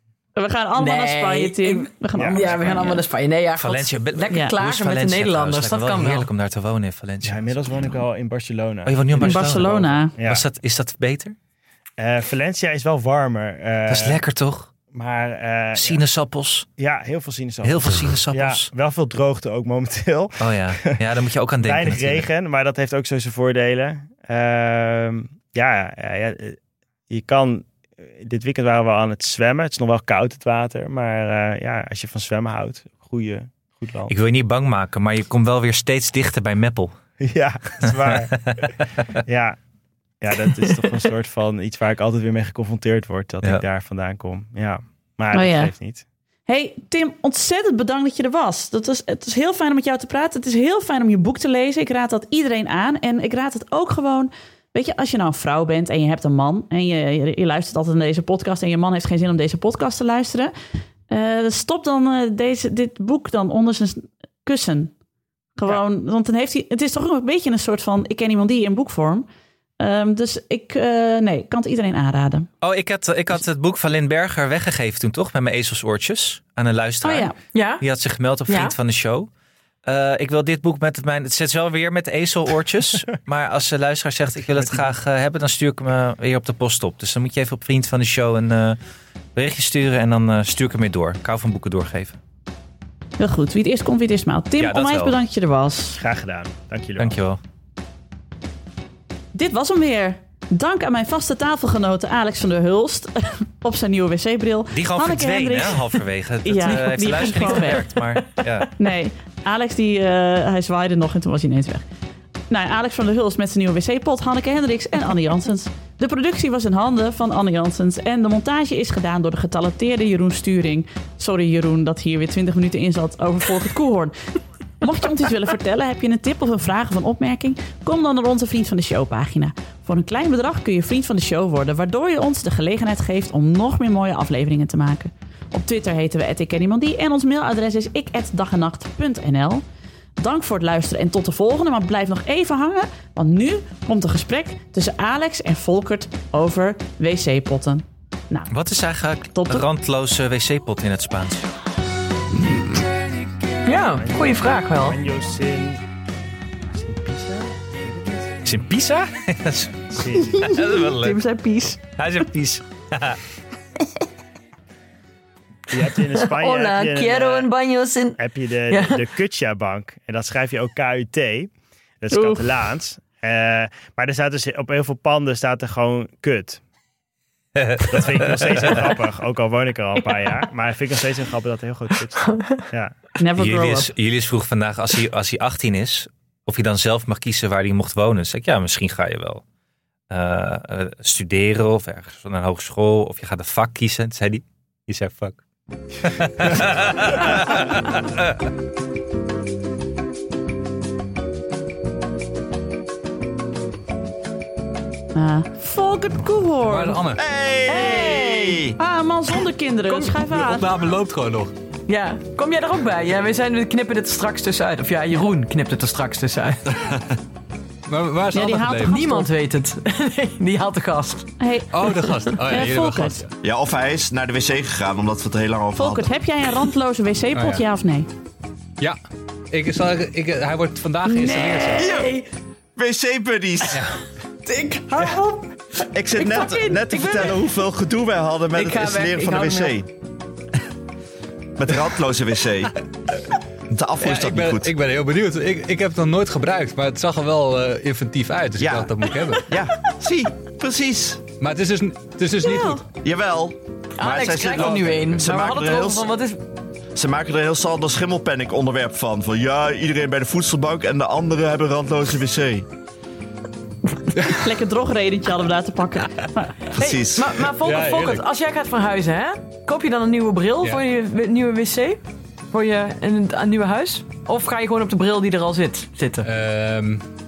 We gaan allemaal naar Spanje, Tim. We gaan Ja, allemaal Ja, we gaan allemaal naar Spanje. Nee, ja, Valencia. lekker Ja. Klagen met de Nederlanders. trouwens? Dat kan wel heerlijk om daar te wonen in Valencia. Ja, inmiddels woon ik al in Barcelona. Oh, je woont nu in in Barcelona? Barcelona. Ja. Was dat, is dat beter? Eh, Valencia is wel warmer. eh, dat is lekker toch? Maar eh, Sinaasappels. ja, heel veel sinaasappels. Heel veel Ja, sinaasappels. wel veel droogte ook momenteel. Oh ja. ja, daar moet je ook aan denken. Weinig natuurlijk. regen, maar dat heeft ook zo zijn voordelen. Ehm, ja, ja, ja, je kan... Dit weekend waren we aan het zwemmen. Het is nog wel koud, het water. Maar eh, ja, als je van zwemmen houdt, goede, goed land. Ik wil je niet bang maken, maar je komt wel weer steeds dichter bij Meppel. Ja, dat is waar. ja. ja, dat is toch een soort van iets waar ik altijd weer mee geconfronteerd word. Dat Ja. ik daar vandaan kom. Ja, maar Oh dat ja. geeft niet. Hey Tim, ontzettend bedankt dat je er was. Dat was. Het is heel fijn om met jou te praten. Het is heel fijn om je boek te lezen. Ik raad dat iedereen aan. En ik raad het ook gewoon... Weet je, als je nou een vrouw bent en je hebt een man... en je, je, je luistert altijd naar deze podcast... en je man heeft geen zin om deze podcast te luisteren... eh, stop dan eh, deze, dit boek dan onder zijn kussen. Gewoon, want dan heeft hij... Het is toch ook een beetje een soort van... ik ken iemand die in boekvorm... Ehm, dus ik, eh, nee, kan het iedereen aanraden. Oh, ik had, ik had het boek van Lynn Berger weggegeven toen toch? Met mijn ezelsoortjes aan een luisteraar. Oh ja, Ja? Die had zich gemeld op Ja. Vriend van de Show. Eh, ik wil dit boek met het mijn. Het zit wel weer met ezeloortjes. maar als de luisteraar zegt: Ik wil het graag eh, hebben, dan stuur ik hem eh, weer op de post op. Dus dan moet je even op Vriend van de Show een eh, berichtje sturen. En dan eh, stuur ik hem weer door. Ik hou van boeken doorgeven. heel goed. Wie het eerst komt, wie het eerst maalt. Tim, Ja, dat onwijs wel. bedankt dat je er was. Graag gedaan. Dank jullie wel. Dankjewel. Dit was hem weer. Dank aan mijn vaste tafelgenoten Alex van der Hulst op zijn nieuwe wc-bril. Die gewoon Hanneke verdween, hè, Hendricks. halverwege. Dat Ja, eh, heeft die de luisteraar niet gemerkt. Maar ja. Nee, Alex die, eh, hij zwaaide nog en toen was hij ineens weg. Nou, Alex van der Hulst met zijn nieuwe wc-pot, Hanneke Hendricks en Anne Janssens. De productie was in handen van Anne Janssens en de montage is gedaan door de getalenteerde Jeroen Sturing. Sorry Jeroen dat hier weer 20 minuten in zat over het Koehoorn. Mocht je ons iets willen vertellen, heb je een tip of een vraag of een opmerking? Kom dan naar onze Vriend van de Show pagina. Voor een klein bedrag kun je Vriend van de Show worden, waardoor je ons de gelegenheid geeft om nog meer mooie afleveringen te maken. Op Twitter heten we @ikkenniemandie en ons mailadres is ik@dagenacht.nl. Dank voor het luisteren en tot de volgende. Maar blijf nog even hangen, want nu komt een gesprek tussen Alex en Volkert over wc-potten. Nou, Wat is eigenlijk Tot de- een randloze wc-pot in het Spaans? Ja, goede vraag wel. Banjo sin... Sin pizza? Is in Pisa? dat is Sin... dat is wel leuk. Tim zei pies. Hij is in Pisa. Je hebt in Spanje Hola, heb je, een, quiero eh, un baño sin... heb je de, Ja. de Kutja-bank. En dat schrijf je ook KUT. Dat is. Catalaans. Eh, maar er staat dus op heel veel panden staat er gewoon kut. Dat vind ik nog steeds heel grappig. Ook al woon ik er al een paar jaar. Maar ik vind ik nog steeds heel grappig dat heel kut staat. Ja. Never grow Julius, up. Julius vroeg vandaag, als hij, als hij 18 is, of hij dan zelf mag kiezen waar hij mocht wonen. Zeg ik, ja, misschien ga je wel eh, eh, studeren of ergens van een hogeschool. Of je gaat een vak kiezen. Toen zei hij, je zei vak. Ah, Volkert Koehoorn. Waar is Anne? Hey! Ah, man zonder kinderen. Kom- Schrijf De aan. opname loopt gewoon nog. Ja, kom jij er ook bij? Ja, we, zijn, we knippen het er straks tussenuit. Of ja, Jeroen knipt het er straks tussenuit. Maar waar is Ja, die haalt de Niemand weet het. Nee, die haalt de gast. Hey, Oh, de gast. Oh ja, Eh, Volkert. gast. ja. Ja, of hij is naar de wc gegaan omdat we het heel lang over Volkert, hadden. heb jij een randloze wc-pot, Oh, ja. ja of nee? Ja, ik zal, ik, hij wordt vandaag geïnstalleerd. Nee, Wc-buddies. Ik hou op. Ik zit Ik net, net te Ik vertellen hoeveel gedoe wij hadden met Ik het installeren van de Ik wc. met de randloze wc. De afvoer is Ja, dat ik, niet goed. ik ben heel benieuwd. Ik, ik heb het nog nooit gebruikt, maar het zag er wel eh, inventief uit. Dus Ja. ik dacht, dat moet ik hebben. Ja, zie, precies. Maar het is dus, het is dus niet goed. Jawel. Alex zij krijgt zitten- er nu een. Ze Maar we maken hadden er het heel van, wat is... Ze maken er een heel Sander Schimmelpanic onderwerp van. Van ja, iedereen bij de voedselbank en de anderen hebben een randloze wc. Lekker drogredentje hadden we daar te pakken. Maar, Precies. Hey, maar maar heerlijk. als jij gaat verhuizen, hè? Koop je dan een nieuwe bril Ja. voor je nieuwe wc? Voor je een, een nieuwe huis? Of ga je gewoon op de bril die er al zit zitten? Ehm,